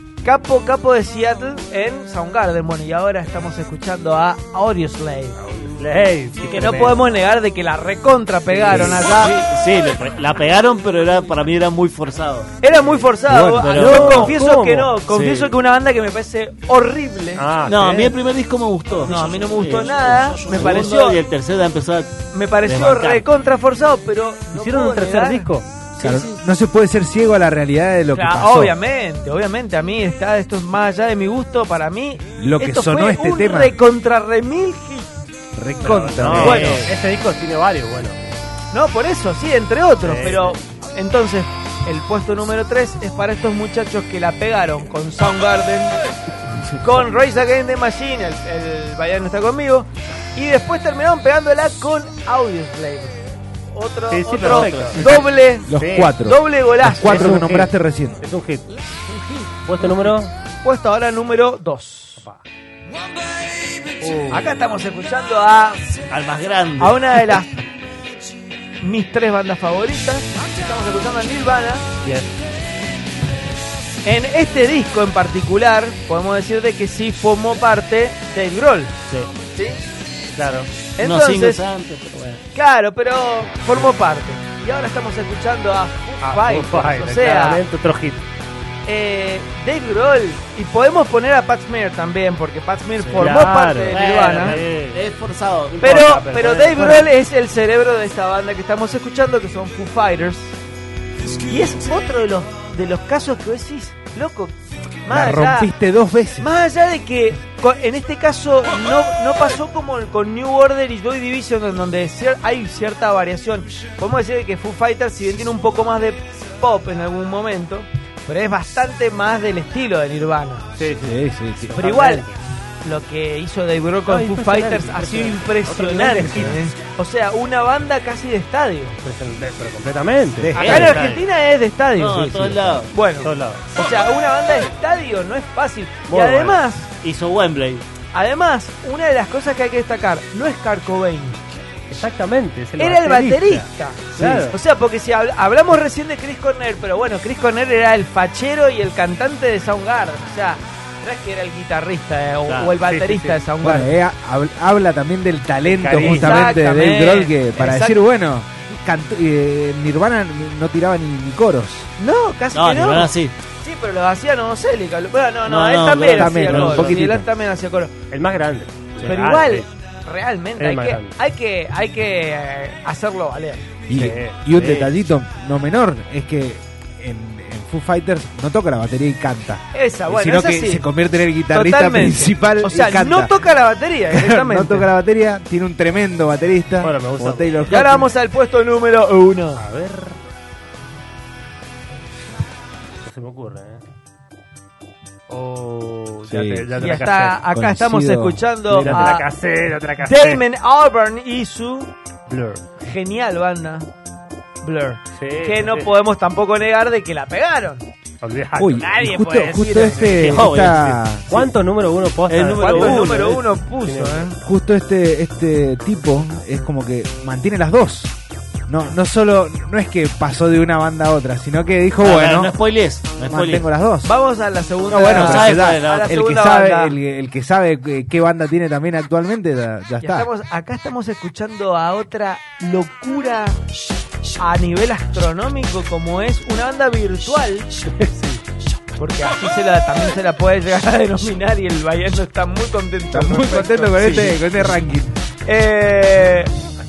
capo capo de Seattle en Soundgarden. Bueno, y ahora estamos escuchando a Audioslave, Hey, que no podemos negar de que la recontra pegaron Sí, allá. sí, le pe- la pegaron, pero era para mí era muy forzado. Era muy forzado. Ah, Bueno, pero- Yo No, confieso ¿cómo? que no, confieso Sí. que una banda que me parece horrible. Ah, No, a sí. mí el primer disco me gustó. No, a mí no me gustó Sí. nada. Me Segundo pareció, Y el tercero empezó a. me pareció desbancar. recontraforzado, pero. no ¿Hicieron puedo un tercer negar- disco? Claro, No se puede ser ciego a la realidad de lo Claro, que pasó. obviamente, obviamente. A mí está, esto es más allá de mi gusto. Para mí, Lo que esto sonó fue este un tema. recontra remil hit. Recontra. No, Bueno. eh, ese disco tiene varios, bueno. No, por eso, sí, entre otros. Sí. Pero entonces, el puesto número 3 es para estos muchachos que la pegaron con Soundgarden, con Race Against the Machine. El, el Bayern está conmigo. Y después terminaron pegándola con Audioslave. Otro, Sí, sí, otro perfecto. doble. Los Sí. cuatro. Doble Los golazo. cuatro Es que un nombraste recién. Es un hit. Puesto número. Puesto ahora número 2. Acá estamos escuchando a, Al más grande. a una de las mis tres bandas favoritas. Estamos escuchando a Nirvana. Bien. En este disco en particular, podemos decirte que sí formó parte de Grohl. Sí. Claro. Unos singles Entonces, antes, pero bueno. claro, pero formó parte. Y ahora estamos escuchando a Foo Fighters, Ah, Foo Fighters, o sea, claramente otro hit. eh, Dave Grohl. Y podemos poner a Pat Smear también, porque Pat Smear formó Claro. parte de Nirvana. Bueno, Es forzado. no Pero, importa, pero bueno. Dave Grohl es el cerebro de esta banda que estamos escuchando, que son Foo Fighters. Y es otro de los, de los casos que vos decís, loco, más La allá, rompiste dos veces. más allá de que co- en este caso no, no pasó como con New Order y Joy Division, en donde cier- hay cierta variación. Podemos decir que Foo Fighters, si bien tiene un poco más de pop en algún momento, pero es bastante más del estilo de Nirvana. Sí, sí. Sí, sí, sí. Pero igual, lo que hizo Dave Grohl con No, Foo impresionante, Fighters ha sido impresionante. impresionante. Otro nivel, O sea, una banda casi de estadio. Pero, Eh, pero completamente. Ah, De- Acá en estadio. Argentina es de estadio. No, a todos lados. Bueno, Todos lados. o sea, una banda de estadio no es fácil. Muy y además, Hizo Wembley. además, una de las cosas que hay que destacar, no es Kurt Cobain, Exactamente. es era el baterista. Claro. O sea, porque si habl- hablamos recién de Chris Cornell, pero bueno, Chris Cornell era el fachero y el cantante de Soundgarden. O sea, no es que era el guitarrista eh, o, Claro, o el sí, sí, baterista sí. de Bueno, Soundgarden. eh, hab- habla también del talento Carisma. justamente de Dave Exactamente. Grohl que para Exact- decir, bueno, cantó- eh, Nirvana no tiraba ni, ni coros. No, casi No, que no. no, no, sí. Eh, Sí, pero lo hacía no Celica. Bueno, no, no, No, él no, también hacía no, también, coro. un sí, poquitito. él también hacía coro. El más grande. Pero Ah, igual, sí. realmente Era hay más que, grande. hay que, hay que eh, hacerlo valer. Y, Sí, y un sí. detallito no menor es que en, en Foo Fighters no toca la batería y canta. Esa, Ah, bueno, sino esa que sí. se convierte en el guitarrista Totalmente. principal O sea, y canta. no toca la batería directamente. no toca la batería, tiene un tremendo baterista. Bueno, me gusta. como Taylor Y ahora Hawkins. vamos al puesto número uno. A ver. No se me ocurre, ¿eh? Oh, ya Sí. te, ya te Y la hasta acá Coincido. estamos casé. escuchando Ya te la a casé, ya te la casé. Damon Albarn y su Blur. genial banda Blur. Sí, que no sí. podemos tampoco negar de que la pegaron. Olvidate. Uy, nadie y justo, puede decir justo eso. este, Qué joven, esta- ¿Cuántos número uno posta? El número ¿Cuántos uno, Ah, número uno puso? Tiene- eh? justo este, este tipo es como que mantiene las dos. No, no solo, no es que pasó de una banda a otra, sino que dijo, Ah, bueno, No spoilees. No spoilees. mantengo las dos. Vamos a la segunda. No, bueno, No pero sabes se da. cuál es la a la otra. el que segunda sabe, banda. el, el que sabe eh, qué banda tiene también actualmente, ya, ya Y está. estamos- acá estamos escuchando a otra locura a nivel astronómico como es una banda virtual. Porque así se la, también se la puede llegar a denominar y el Bayern está muy contento. Está al muy respecto. contento con Sí. este, con este ranking. Eh,